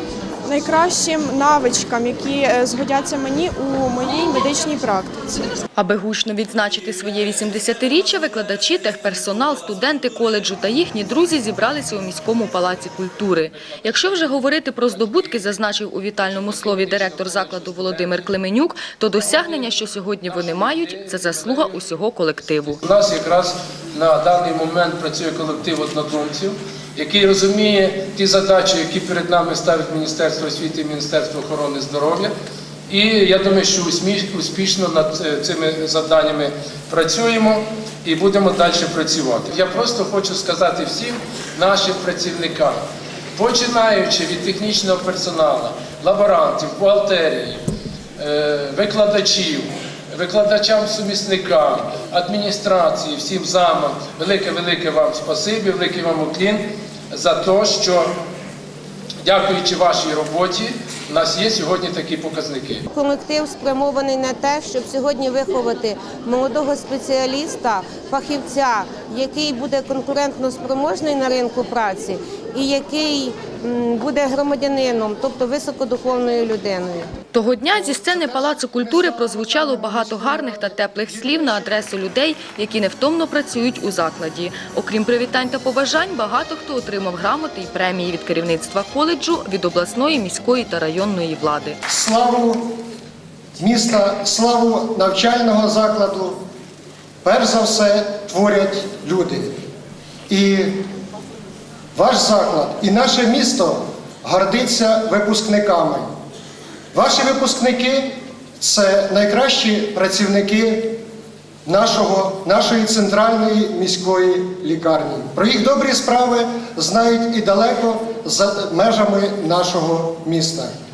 Найкращим навичкам, які е, згодяться мені у моїй медичній практиці. Аби гучно відзначити своє 80-річчя, викладачі, техперсонал, студенти коледжу та їхні друзі зібралися у міському палаці культури. Якщо вже говорити про здобутки, зазначив у вітальному слові директор закладу Володимир Клеменюк, то досягнення, що сьогодні вони мають, це заслуга усього колективу. У нас якраз на даний момент працює колектив однодумців, який розуміє ті задачі, які перед нами ставить Міністерство освіти і Міністерство охорони здоров'я. І я думаю, що успішно над е, цими завданнями працюємо і будемо далі працювати. Я просто хочу сказати всім нашим працівникам, починаючи від технічного персоналу, лаборантів, бухгалтерії, е, викладачів, викладачам-сумісникам, адміністрації, всім замам, велике-велике вам спасибі, великий вам уклін за те, що дякуючи вашій роботі, у нас є сьогодні такі показники. Колектив спрямований на те, щоб сьогодні виховати молодого спеціаліста, фахівця, який буде конкурентно спроможний на ринку праці і який буде громадянином, тобто високодуховною людиною. Того дня зі сцени Палацу культури прозвучало багато гарних та теплих слів на адресу людей, які невтомно працюють у закладі. Окрім привітань та побажань, багато хто отримав грамоти і премії від керівництва коледжу, від обласної, міської та районної влади. славу міста, славу навчального закладу, перш за все творять люди. І ваш заклад і наше місто гордиться випускниками. Ваші випускники це найкращі працівники нашого, нашої центральної міської лікарні. Про їх добрі справи знають і далеко за межами нашого міста.